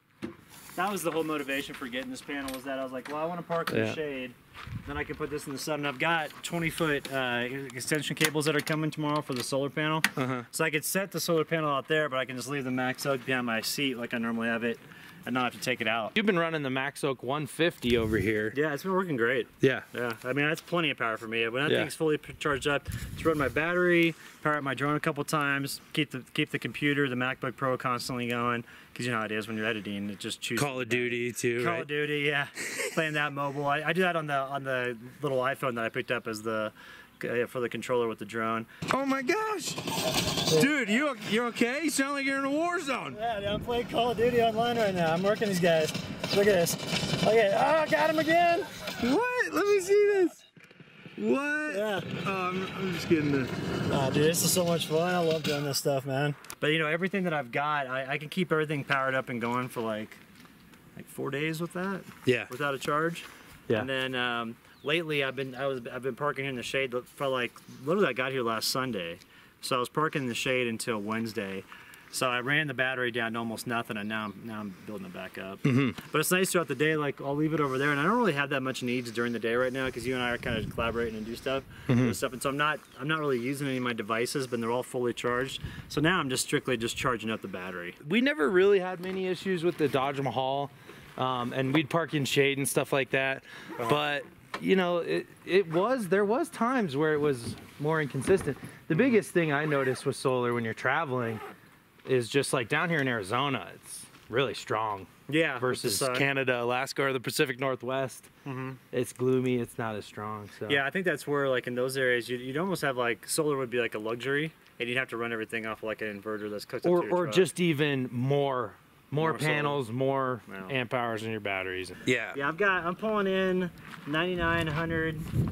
that was the whole motivation for getting this panel was that I was like, well, I want to park in Yeah. the shade. Then I can put this in the sun. And I've got 20 foot uh, extension cables that are coming tomorrow for the solar panel. Uh-huh. So I could set the solar panel out there, but I can just leave the Maxoak behind my seat like I normally have it and not have to take it out. you've been running the Maxoak 150 over here. Yeah, it's been working great. Yeah. Yeah, I mean that's plenty of power for me. When that Yeah. thing's fully charged up, to run my battery, power up my drone a couple times, keep the keep the computer, the MacBook Pro constantly going, because you know how it is when you're editing, it just chooses. Call of Duty too, Call right? of Duty, yeah, playing that mobile. I, I do that on the on the little iPhone that I picked up as the uh, for the controller with the drone. Oh my gosh, dude, you you okay? You sound like you're in a war zone. Yeah, I'm playing Call of Duty online right now. I'm working these guys. Look at this. Okay, at oh, got him again. What? Let me see this. What? Yeah. Oh, I'm, I'm just kidding. This. Oh, dude, this is so much fun. I love doing this stuff, man. But you know, everything that I've got, I, I can keep everything powered up and going for like like four days with that Yeah. without a charge. Yeah. And then um, lately, I've been I was I've been parking in the shade for like literally I got here last Sunday, so I was parking in the shade until Wednesday. So I ran the battery down to almost nothing, and now I'm now I'm building it back up. Mm-hmm. But it's nice throughout the day. Like I'll leave it over there, and I don't really have that much needs during the day right now because you and I are kind of collaborating and do stuff Mm-hmm. with stuff, and so I'm not I'm not really using any of my devices, but they're all fully charged. So now I'm just strictly just charging up the battery. we never really had many issues with the Dodge Mahal, um, and we'd park in shade and stuff like that. But you know, it, it was there was times where it was more inconsistent. The biggest thing I noticed with solar when you're traveling is just like down here in Arizona, it's really strong. Yeah. versus. Canada, Alaska, or the Pacific Northwest. Mhm. It's gloomy. It's not as strong. So Yeah, I think that's where like in those areas you'd, you'd almost have like solar would be like a luxury, and you'd have to run everything off like an inverter that's cooked or up to your or truck. just even more more, More solar. panels, more Yeah. amp hours in your batteries. Yeah. Yeah, I've got I'm pulling in 99, 100.